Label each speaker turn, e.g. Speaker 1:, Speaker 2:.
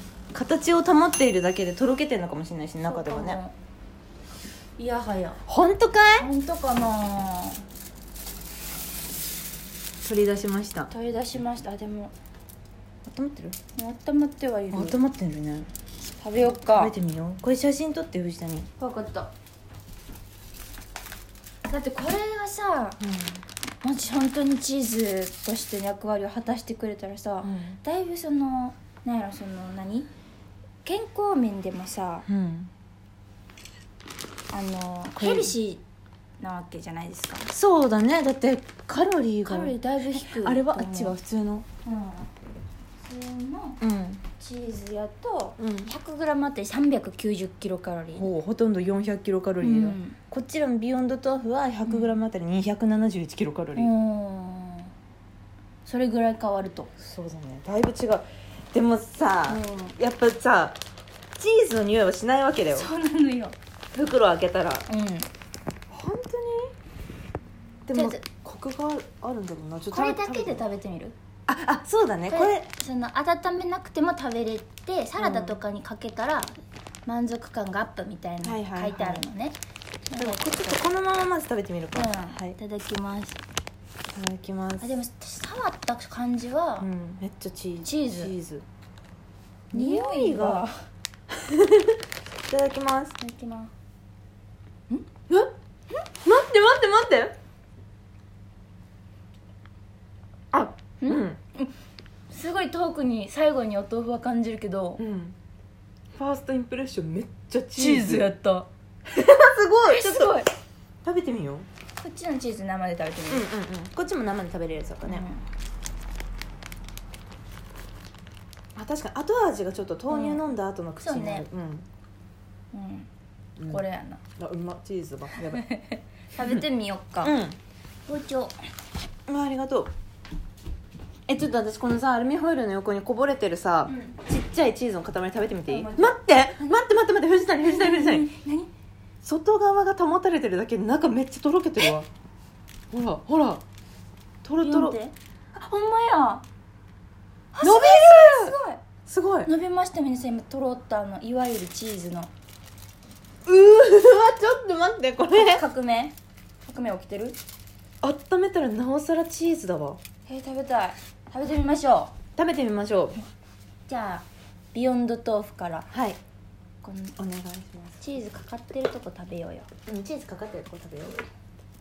Speaker 1: 形を保っているだけでとろけてるのかもしれないし中では
Speaker 2: そうか
Speaker 1: ね
Speaker 2: もいやはや
Speaker 1: 本当かい
Speaker 2: 本当かな
Speaker 1: 取り出しました
Speaker 2: 取り出しましたあでも
Speaker 1: 温まってる
Speaker 2: 温まってはいる
Speaker 1: 温まってるね
Speaker 2: 食べよっ
Speaker 1: 食
Speaker 2: か
Speaker 1: べてみようこれ写真撮って藤谷うん
Speaker 2: 分かっただってこれはさもし本当にチーズとして役割を果たしてくれたらさ、
Speaker 1: うん
Speaker 2: だいぶそのなんやろその何健康面でもさ
Speaker 1: うん
Speaker 2: あの
Speaker 1: これ
Speaker 2: ヘルシーなわけじゃないですか
Speaker 1: そうだねだってカロリーが
Speaker 2: カロリーだいぶ低い
Speaker 1: あれはあ
Speaker 2: と思
Speaker 1: っちは普通の
Speaker 2: うん普通の
Speaker 1: うん
Speaker 2: チーズやと
Speaker 1: うん
Speaker 2: 100g あたり390キロカロリー
Speaker 1: ほうほとんど400キロカロリーだ、こっちらのビヨンド豆腐は 100g あたり271キロカロリー、
Speaker 2: うんそれぐらい変わると
Speaker 1: そうだねだいぶ違うでもさ、やっぱさチーズの匂いはしないわけだよ
Speaker 2: そうなのよ
Speaker 1: 袋開けたら
Speaker 2: うん
Speaker 1: 本当にで
Speaker 2: ちょ
Speaker 1: も
Speaker 2: っと
Speaker 1: コクがあるんだろうなちょっと
Speaker 2: これだけで
Speaker 1: 食べ
Speaker 2: 食べてみる
Speaker 1: ああそうだねこれ
Speaker 2: その温めなくても食べれてサラダとかにかけたら満足感がアップみたいな
Speaker 1: は
Speaker 2: の
Speaker 1: いはいはい
Speaker 2: 書いてあるのねだからこっち
Speaker 1: ちょっとこのまままず食べてみるか、
Speaker 2: う
Speaker 1: はい
Speaker 2: んい
Speaker 1: い
Speaker 2: ただきます
Speaker 1: ただきます
Speaker 2: あでも触った感じは
Speaker 1: うん、めっちゃチーズ
Speaker 2: チーズ
Speaker 1: 匂いがいただきます
Speaker 2: いただきます
Speaker 1: え待って待って待ってあうん
Speaker 2: すごい遠くに最後にお豆腐は感じるけど
Speaker 1: うんファーストインプレッションめっちゃチー
Speaker 2: チー
Speaker 1: ズ
Speaker 2: ズやった
Speaker 1: すごいちょっ
Speaker 2: す
Speaker 1: と
Speaker 2: ごいこ
Speaker 1: 食べてみよう
Speaker 2: っちのチーズ生で食べてみ
Speaker 1: うんう
Speaker 2: る
Speaker 1: んうんこっちも生で食べれるやつだからね、あ確かに後味がちょっと豆乳飲んだ後の口になる
Speaker 2: うんうん
Speaker 1: うん、うん、
Speaker 2: これやな
Speaker 1: あうまチーズがやばい
Speaker 2: 食べてみよっか
Speaker 1: うん
Speaker 2: 包丁
Speaker 1: あありがとうえちょっと私このさアルミホイルの横にこぼれてるさ、
Speaker 2: うん
Speaker 1: ちっちゃいチーズの塊食べてみていい
Speaker 2: あ
Speaker 1: 待
Speaker 2: 待
Speaker 1: って待って待って待って藤谷藤谷藤谷
Speaker 2: 何
Speaker 1: 外側が保たれてるだけで中めっちゃとろけてるわほらほらとろとろ
Speaker 2: ビ
Speaker 1: 伸
Speaker 2: ヨンってあほんまや
Speaker 1: び
Speaker 2: す
Speaker 1: る
Speaker 2: ごい
Speaker 1: すごいうーわ
Speaker 2: 伸びました皆さん今とろったあのいわゆるチーズの
Speaker 1: ちょっと待ってこれ
Speaker 2: 革命革命起きてる
Speaker 1: 温めたらなおさらチーズだわ
Speaker 2: えー、食べたい食べてみましょう
Speaker 1: 食べてみましょう
Speaker 2: じゃあビヨンド豆腐から
Speaker 1: はい
Speaker 2: この
Speaker 1: お願いします
Speaker 2: チーズかかってるとこ食べようよ
Speaker 1: うんチーズかかってるこれ食べよ